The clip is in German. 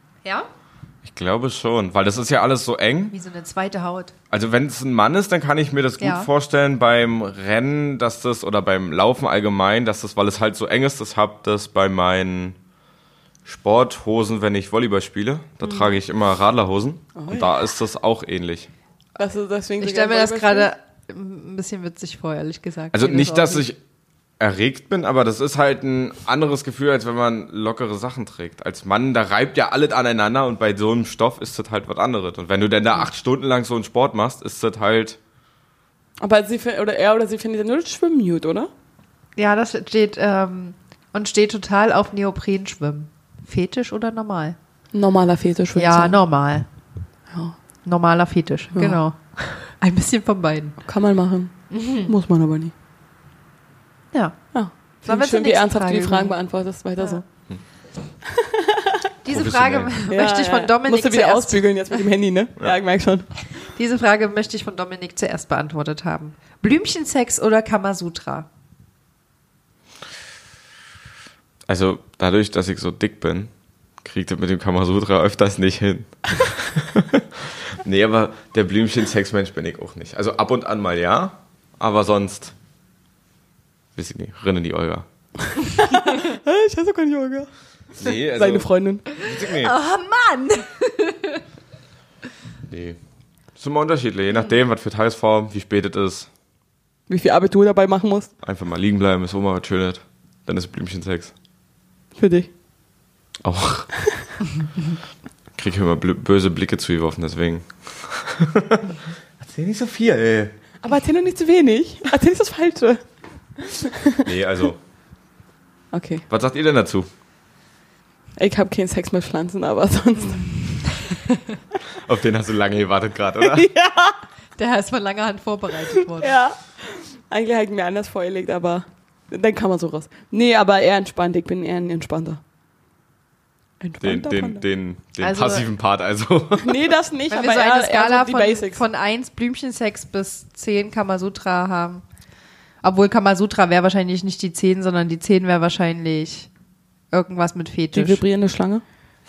Ja? Ich glaube schon, weil das ist ja alles so eng. Wie so eine zweite Haut. Also wenn es ein Mann ist, dann kann ich mir das gut Ja. vorstellen beim Rennen, dass das oder beim Laufen allgemein, dass das, weil es halt so eng ist, das hab das bei meinen Sporthosen, wenn ich Volleyball spiele, da trage ich immer Radlerhosen und da ist das auch ähnlich. Das ist Also deswegen Ich stelle mir das gerade ein bisschen witzig vor, ehrlich gesagt. Also Wie das nicht, dass aussieht. ich erregt bin, aber das ist halt ein anderes Gefühl, als wenn man lockere Sachen trägt. Als Mann, da reibt ja alles aneinander und bei so einem Stoff ist das halt was anderes. Und wenn du denn da acht Stunden lang so einen Sport machst, ist das halt Aber sie, fin- oder er oder sie findet ja nur das Schwimmen gut, oder? Ja, das steht ähm, und steht total auf Neoprenschwimmen. Fetisch oder normal? Normaler Fetisch. würd ich Ja, sagen. normal. Ja. Normaler Fetisch, genau. Ein bisschen von beiden. Kann man machen. Muss man aber nicht. Ja. Mhm. Ja. Sollen wir zur Finde ich schön, wie nächsten ernsthaft du die Frage Fragen gehen? beantwortest. Weiter so. Diese Frage Professionell. möchte ich von Dominik Musst du wieder zuerst, ausbügeln jetzt mit dem Handy, ne? Ja, ich merke schon. Diese Frage möchte ich von Dominik zuerst beantwortet haben. Blümchensex oder Kamasutra? Also dadurch, dass ich so dick bin, kriegt das mit dem Kamasutra öfters nicht hin. nee, aber der Blümchen-Sexmensch bin ich auch nicht. Also ab und an mal ja, aber sonst. Weiß ich nicht, Rinne die Olga. Äh, Ich hasse keinen Yoga. Nee, also, Seine Freundin. Weiß ich nicht. Oh Mann! Nee. Ist immer unterschiedlich, je nachdem, was für Tagesform, wie spät es ist. Wie viel Arbeit du dabei machen musst Einfach mal liegen bleiben, ist Oma was Schönes. Dann ist Blümchen-Sex. für dich. Auch. Krieg ich immer blö- böse Blicke zugeworfen, deswegen. Erzähl nicht so viel, ey. Aber erzähl doch nicht zu wenig. Erzähl nicht das Falsche. Nee, also, Okay. was sagt ihr denn dazu? Ich habe keinen Sex mit Pflanzen, aber sonst. Auf den hast du lange gewartet gerade, oder? Der ist von langer Hand vorbereitet worden. Ja. Eigentlich habe ich mir anders vorgelegt, aber dann kann man so raus. Nee, aber eher entspannt. Ich bin eher ein entspannter. Den, Entspannter den, Panda. den, den Also- passiven Part also. Nee, das nicht, Wenn aber wir so eher, eine eher so Skala halt die von, Basics. von 1 Blümchensex bis 10 Kamasutra haben. Obwohl Kamasutra wäre wahrscheinlich nicht die 10, sondern die 10 wäre wahrscheinlich irgendwas mit die Fetisch. vibrierende Schlange.